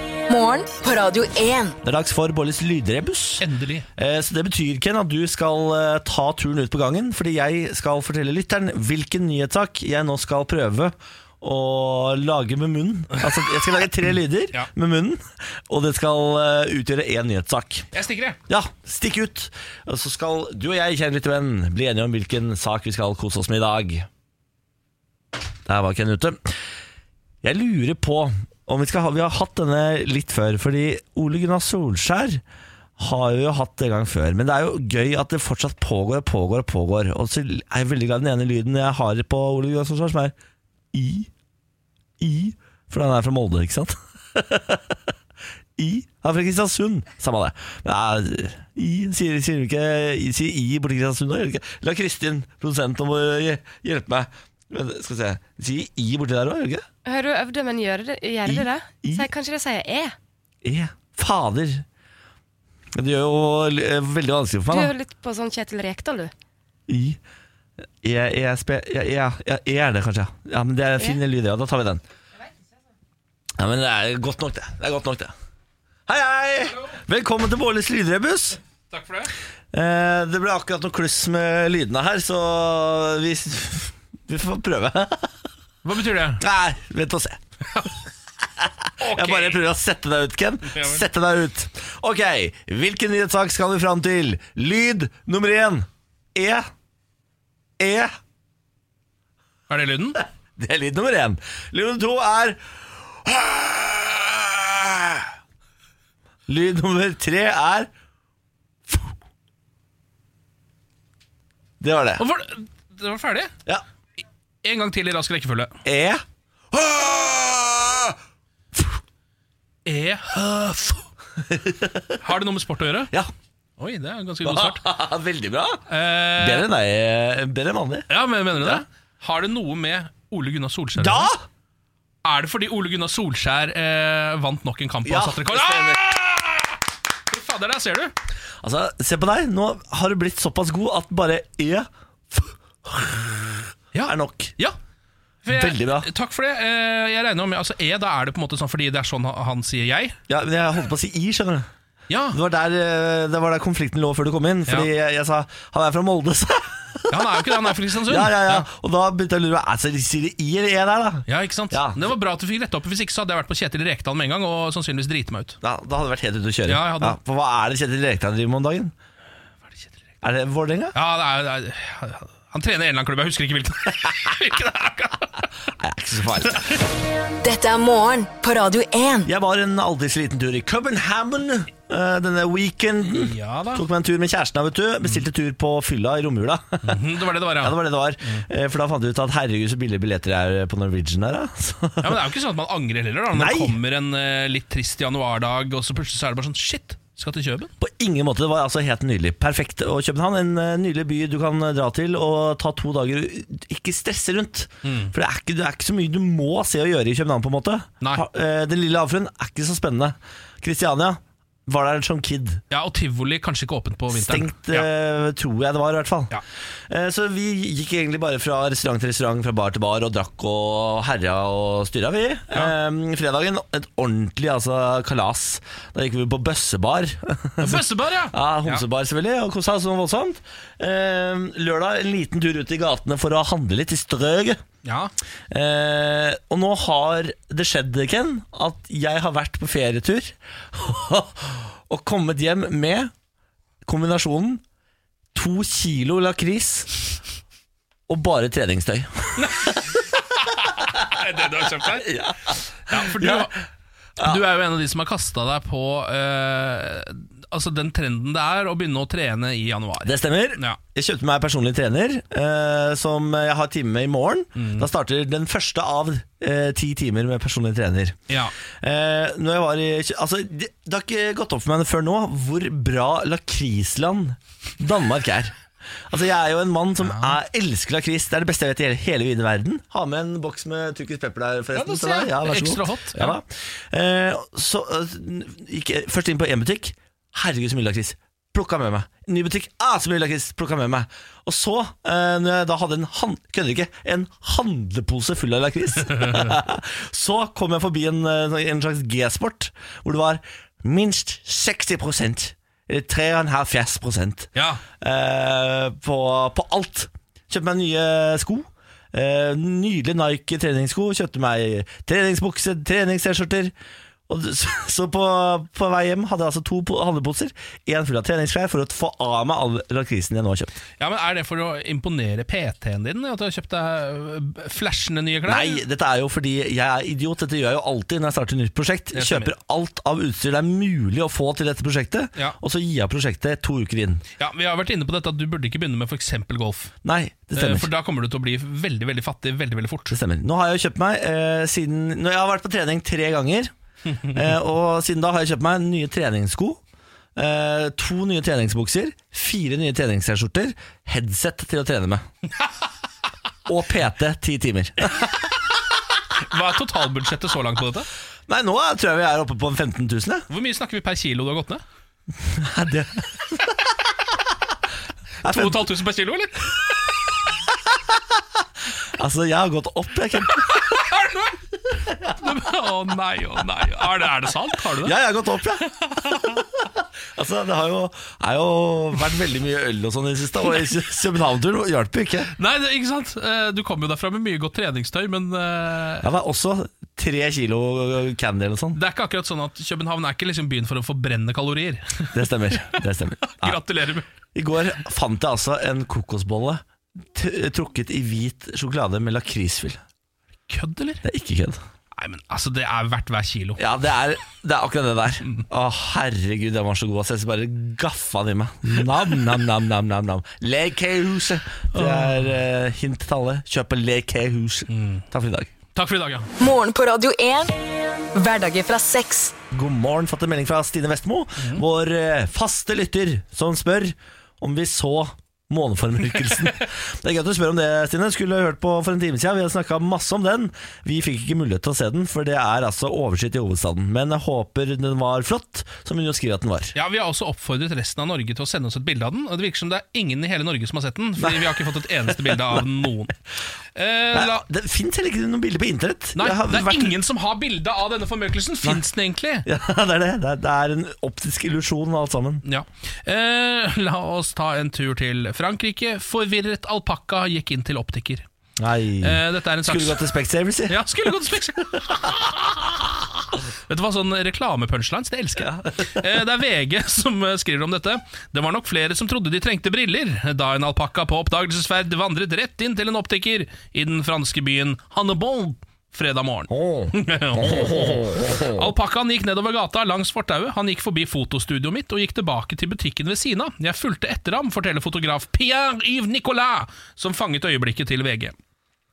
Morgen på Radio 1. Det er dags for Bollys lydrebus. Endelig. Eh, Så det betyr, Ken, at du skal eh, ta turen ut på gangen, fordi jeg skal fortelle lytteren hvilken nyhetssak jeg nå skal prøve å lage med munnen. Altså, jeg skal lage tre lyder Ja. med munnen, og det skal eh, utgjøre én nyhetssak. Jeg stikker, jeg. Ja, stikk ut! Og så skal du og jeg, kjære lille venn, bli enige om hvilken sak vi skal kose oss med i dag. Der var Ken ute. Jeg lurer på om vi skal ha Vi har hatt denne litt før, fordi Ole Gunnar Solskjær har vi jo hatt det en gang før. Men det er jo gøy at det fortsatt pågår og pågår og pågår. Og så er jeg veldig glad i den ene lyden jeg har på Ole Gunnar Solskjær, som er I. I. For han er fra Molde, ikke sant? I. Han er fra Kristiansund. Samme det. Men det er- I sier, sier du ikke I- Sier I borti Kristiansund? da, gjør du ikke? La Kristin, produsenten, om å hj- hjelpe meg. Men, skal vi se Sier I borti der òg, gjør du ikke? Hører du øvde, men gjør det, gjør det det? I- Så jeg- kanskje det sier jeg. E. Fader. Men Det gjør jo l- eh, veldig vanskelig for Du meg, da. er jo litt på sånn Kjetil Rekdal, du. I. E, e, spe, ja, ja, ja, e er det kanskje. ja. Ja, men Det er en fin lyd, ja. Da tar vi den. Ja, men Det er godt nok, det. Det er godt nok, det. Hei, hei! Velkommen til Bårlis lydrebuss. Takk for det. Eh, Det ble akkurat noe kluss med lydene her, så vi, vi får prøve. Hva betyr det? Nei, vent og se. Jeg bare prøver å sette deg ut, Ken. Ja vel. Sette deg ut. Ok, hvilken nyhetssak skal vi fram til? Lyd nummer én. E. E. Er det lyden? Det er lyd nummer én. Lyd nummer to er Lyd nummer tre er Det var det. Og var det, det var ferdig? Ja. En gang til i rask rekkefølge. E. E Har det noe med sport å gjøre? Ja. Oi, det er en ganske god start. Veldig bra. Eh, Bedre enn deg. Bedre enn vanlig. ja, men mener du det? Har det noe med Ole Gunnar Solskjær å Da! gjøre? Er det fordi Ole Gunnar Solskjær eh, vant nok en kamp? og Ja, satte rekord? det stemmer. Ah! Fy Fader, der ser du! Altså, se på deg. Nå har du blitt såpass god at bare E Ja. er nok. Ja. For jeg- Veldig bra. Takk for det. Eh, jeg regner med altså, E, da er det på en måte sånn fordi det er sånn han, han sier jeg. Ja, men jeg holdt på å si I, skjønner du. Ja, Det var der, eh, det var der konflikten lå før du kom inn. Fordi jeg, jeg sa 'han er fra Molde', sa jeg. ja han er jo ikke det, han er fra Kristiansund. Ja, ja, ja. Og da begynte jeg å lure. Altså, de sier det I eller E der, da? Ja, ikke sant? Ja. Det var bra at du fikk retta opp, hvis ikke så hadde jeg vært på Kjetil Rekdal med en gang og sannsynligvis driti meg ut. Ja, da hadde det vært helt ute å kjøre. Ja, jeg hadde- for hva er det Kjetil Rekdal driver med om dagen? Er det Vålerenga? Ja, det er, det er, Han trener en eller annen klubb, jeg husker ikke hvilken. hvilken det er. Nei, ikke så farlig. Dette er morgen på Radio 1. Jeg var en aldri så liten tur i Copenhagen eh, denne weekenden. Ja da. Tok meg en tur med kjæresten, vet du. Bestilte tur på fylla i romjula. ja, Mhm, Det var det det var, ja. det var det det var. Mm. Eh, For da fant vi ut at herregud, så billige billetter det er eh, på Norwegian her, da. Så- Ja, men Det er jo ikke sånn at man angrer heller. da Når Nei. det kommer en eh, litt trist januardag, og så plutselig så er det bare sånn Shit, skal til Kjøben? På ingen måte. Det var altså helt nydelig. Perfekt. Og København, en eh, nydelig by du kan eh, dra til og ta to dager. Ikke stresse rundt. Mm. For det er, ikke, det er ikke så mye du må se og gjøre i København, på en måte. Nei. Ha- eh, Den lille havfruen er ikke så spennende. Kristiania var der som kid. Ja, Og tivoli kanskje ikke åpent på vinteren. Stengt, eh, tror jeg det var i hvert fall. Ja. Eh, så vi gikk egentlig bare fra restaurant til restaurant, fra bar til bar, og drakk og herja og styra, vi. Eh, fredagen, et ordentlig altså, kalas. Da gikk vi på bøssebar. Ja. Bøssebar, ja! ja, homsebar selvfølgelig, og kosa oss noe voldsomt. Eh, lørdag, en liten tur ut i gatene for å handle litt i strøget. ja. Eh, og nå har det skjedd, Ken, at jeg har vært på ferietur og kommet hjem med kombinasjonen to kilo lakris og bare treningstøy. Er det det du har kjøpt deg? Ja, for du, Ja. Du er jo en av de som har kasta deg på eh, altså den trenden det er å begynne å trene i januar. Det stemmer. Ja. Jeg kjøpte meg personlig trener, eh, som jeg har time med i morgen. Da starter den første av eh, ti timer med personlig trener. Ja. Eh, når jeg var i, altså, det, det har ikke gått opp for meg før nå hvor bra lakrisland Danmark er. Altså Jeg er jo en mann som er, elsker lakris. Det er det beste jeg vet i hele, hele vide verden. Ha med en boks med tyrkisk pepper der, forresten. Ja, da til deg. vær så god. ser jeg. Ekstra hot. Ja, da. Eh, så eh, gikk jeg først inn på en butikk. Herregud, så mye lakris. Plukka med meg. Ny butikk. Ah, så mye lakris. Plukka med meg. Og så, eh, når jeg da hadde en han- kødder ikke, en handlepose full av lakris, så kom jeg forbi en, eh, en slags G-sport, hvor det var minst 60 eller 3,5 Ja. eh, på, på alt. Kjøpte meg nye sko. Eh, nydelige Nike treningssko. Kjøpte meg treningsbukse, treningst-skjorter. Og d- så, så på, på vei hjem hadde jeg altså to po- handleposer. Én full av treningsklær for å få av meg all lakrisen jeg nå har kjøpt. ja, men Er det for å imponere PT-en din at du har kjøpt deg eh, flashende nye klær? Nei, dette er jo fordi jeg er idiot. Dette gjør jeg jo alltid når jeg starter et nytt prosjekt. Det stemmer. Kjøper alt av utstyr det er mulig å få til dette prosjektet, Ja. og så gir jeg prosjektet to uker inn. Ja, Vi har vært inne på dette at du burde ikke begynne med f.eks. golf. Nei, det Eh, stemmer. Ah. For da kommer du til å bli veldig veldig fattig veldig veldig fort. Det stemmer. Nå har jeg jo kjøpt meg eh, siden Nå jeg har vært på trening tre ganger, eh, og siden da har jeg kjøpt meg nye treningssko. Eh, to nye treningsbukser, fire nye treningsskjorter, headset til å trene med. Og PT ti timer. Hva er totalbudsjettet så langt på dette? Nei, nå er- tror jeg vi er oppe på en 15 000, jeg. Hvor mye snakker vi per kilo du har gått ned? Nei, det- Nei, 15 2500 per kilo, eller? altså, jeg har gått opp, jeg. Ken. Er det noe? Å nei, å nei. Er det, er det sant? Har du det? Ja, jeg har gått opp, jeg. Altså, det har jo, er jo vært veldig mye øl og sånn i det siste, og i København-turen hjalp jo ikke. Nei, det, ikke sant? Eh, Du kom jo derfra med mye godt treningstøy, men eh, Ja, det er også tre kilo candy eller sånn. det er ikke akkurat sånn at København er ikke liksom byen for å forbrenne kalorier. Det stemmer. det stemmer ja. Gratulerer med I går fant jeg altså en kokosbolle t- trukket i hvit sjokolade med lakrisfyll. Kødd, eller? Det er ikke kødd. Nei, men altså, det er verdt hver kilo. Ja, det er, det er akkurat det der. Å, herregud, den var så god. ass. Jeg bare gaffa den i meg. Nam, nam, nam, nam, nam, nam. Lekehuset. Det er eh, hint til alle. Kjøp på Lekehuset. Takk for i dag. Takk for i dag, ja. Morgen på Radio 1. Hverdager fra seks. God morgen, fått en melding fra Stine Vestmo, Mhm. vår eh, faste lytter, som spør om vi så måneformørkelsen. det er gøy at du spør om det, Stine. Skulle hørt på for en time siden. Vi har snakka masse om den. Vi fikk ikke mulighet til å se den, for det er altså overskyet i hovedstaden. Men jeg håper den var flott, som hun jo skriver at den var. Ja, Vi har også oppfordret resten av Norge til å sende oss et bilde av den. Og Det virker som det er ingen i hele Norge som har sett den, Fordi vi har ikke fått et eneste bilde av noen. Eh, Nei, la, Det fins heller ikke noen bilder på internett. nei, Jeg har det er vært- ingen som har bilde av denne formørkelsen. Fins den egentlig? Ja, det er det. Det er, det er en optisk illusjon, alt sammen. Ja. Eh, la oss ta en tur til Frankrike. Forvirret alpakka gikk inn til optiker. Nei. Eh, dette er en Skulle saks... gått til Specsavers, si. Ja, skulle gått spekser. Vet du hva, sånn reklame-punchlines, det elsker jeg. Eh, Det er VG som eh, skriver om dette. Det var nok flere som trodde de trengte briller, da en alpakka på oppdagelsesferd vandret rett inn til en optiker i den franske byen Hannebol fredag morgen. Åh. Alpakkaen gikk nedover gata langs fortauet. Han gikk forbi fotostudioet mitt og gikk tilbake til butikken ved siden av. Jeg fulgte etter ham, forteller fotograf Pierre-Yves Nicolas, som fanget øyeblikket til VG.